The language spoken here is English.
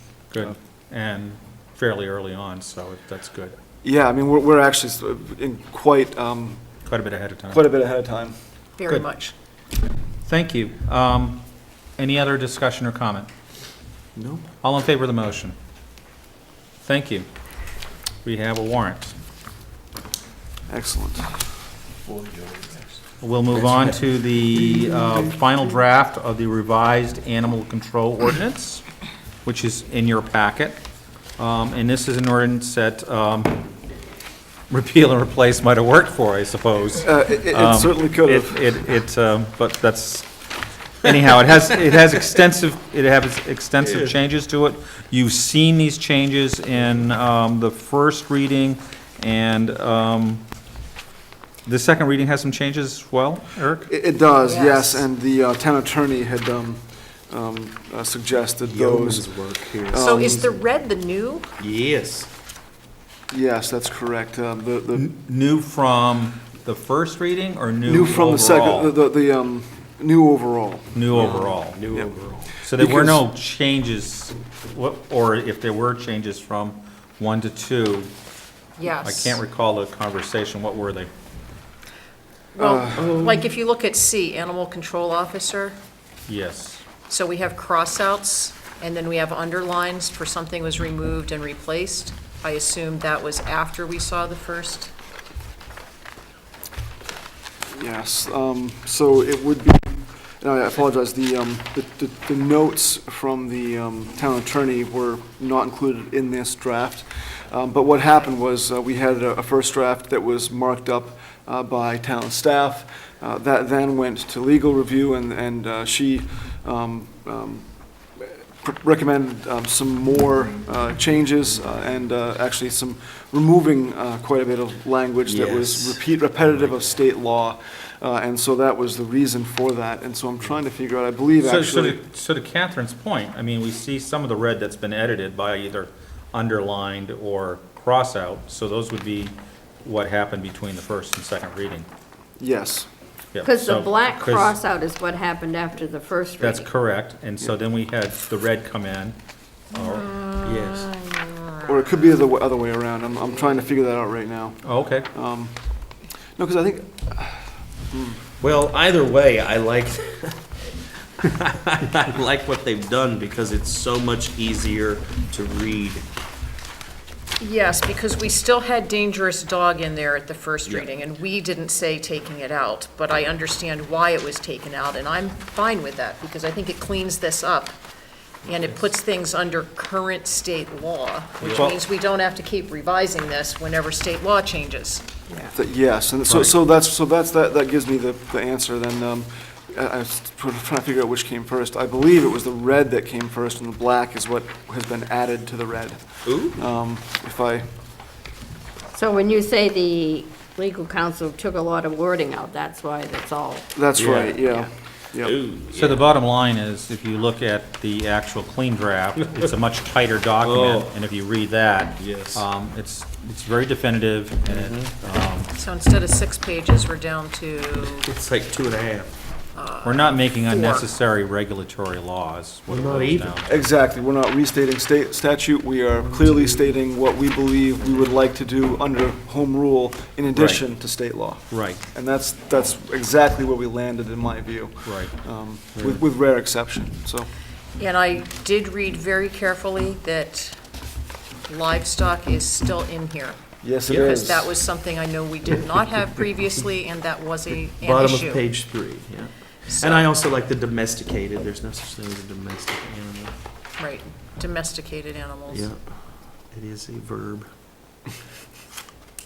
Good, Uh, and fairly early on, so that's good. Yeah, I mean, we're, we're actually s- uh, in quite, um, Quite a bit ahead of time. quite a bit ahead of time. Very Good. much. Thank you. Um, Any other discussion or comment? No. All in favor of the motion? Thank you. We have a warrant. Excellent. We'll move on to the uh, final draft of the revised animal control ordinance, which is in your packet. Um, And this is an ordinance that um, repeal and replace might have worked for, I suppose. Uh, it- it- It Um, certainly could it- have. It, it, um, but that's, anyhow, it has, it has extensive, it has extensive changes to it. You've seen these changes in um, the first reading, and um, the second reading has some changes as well, Eric? It it does, yes, Yes. and the uh, town attorney had um, um, uh, suggested those. Um, So is Um, the red the new? Yes. Yes, that's correct. Um, The, the New from the first reading, or new new from the second, the- overall? the, the um, new overall. New overall. New overall. So there were no changes, wha- or if there were changes from one to two, I Yes. can't recall the conversation, what were they? Uh, Well, like if you look at C, animal control officer, Yes. so we have cross-outs, and then we have underlines for something was removed and replaced. I assume that was after we saw the first. Yes, um, so it would be, and I apologize, the, um, the- the- the notes from the um, town attorney were not included in this draft. Um, But what happened was, uh, we had a a first draft that was marked up uh, by town staff. Uh, That then went to legal review, and, and uh, she um, um, pr- recommended um, some more uh, changes, uh, and uh, actually some, removing uh, quite a bit of language that was Yes. repeat, repetitive of state law, uh, and so that was the reason for that, and so I'm trying to figure out, I believe So, so actually, to, so to Catherine's point, I mean, we see some of the red that's been edited by either underlined or cross out, so those would be what happened between the first and second reading. yes, Yeah, Because the so- black 'cause crossout is what happened after the first reading. That's correct, and so then we had the red come in, Oh, or, Yes. or it could be the wa- other way around, I'm, I'm trying to figure that out right now. oh, okay, No, because I think, Well, either way, I like, I like what they've done because it's so much easier to read. Yes, because we still had dangerous dog in there at the first Yeah. reading, and we didn't say taking it out, but I understand why it was taken out, and I'm fine with that, because I think it cleans this up, and it puts things under current state law, which Well- means we don't have to keep revising this whenever state law changes. that yes, and so, Right. so that's, so that's, that, that gives me the, the answer then, um, I, I was tr- trying to figure out which came first. I believe it was the red that came first, and the black is what has been added to the red, Ooh. um, if I, So when you say the legal counsel took a lot of wording out, that's why that's all. that's Yeah. right, yeah, yeah. Ooh. so the bottom line is, if you look at the actual clean draft, it's a much tighter document, Oh. and if you read that. Yes. Um, it's, it's very definitive, and it, um, So instead of six pages, we're down to, It's like two and a half. We're not making unnecessary regulatory laws. what it Not boils even. down to. Exactly, we're not restating state statute, we are clearly stating what we believe we would like to do under home rule in addition to state law. Right, And that's, that's exactly where we landed, in my view, right. um, with with rare exception, so. and I did read very carefully that livestock is still in here. Yes, it Because is. that was something I know we did not have previously, and that was a, an issue. Bottom of page three, yeah. And I So- also like the domesticated, there's no such thing as a domestic animal. Right, domesticated animals. Yeah, it is a verb.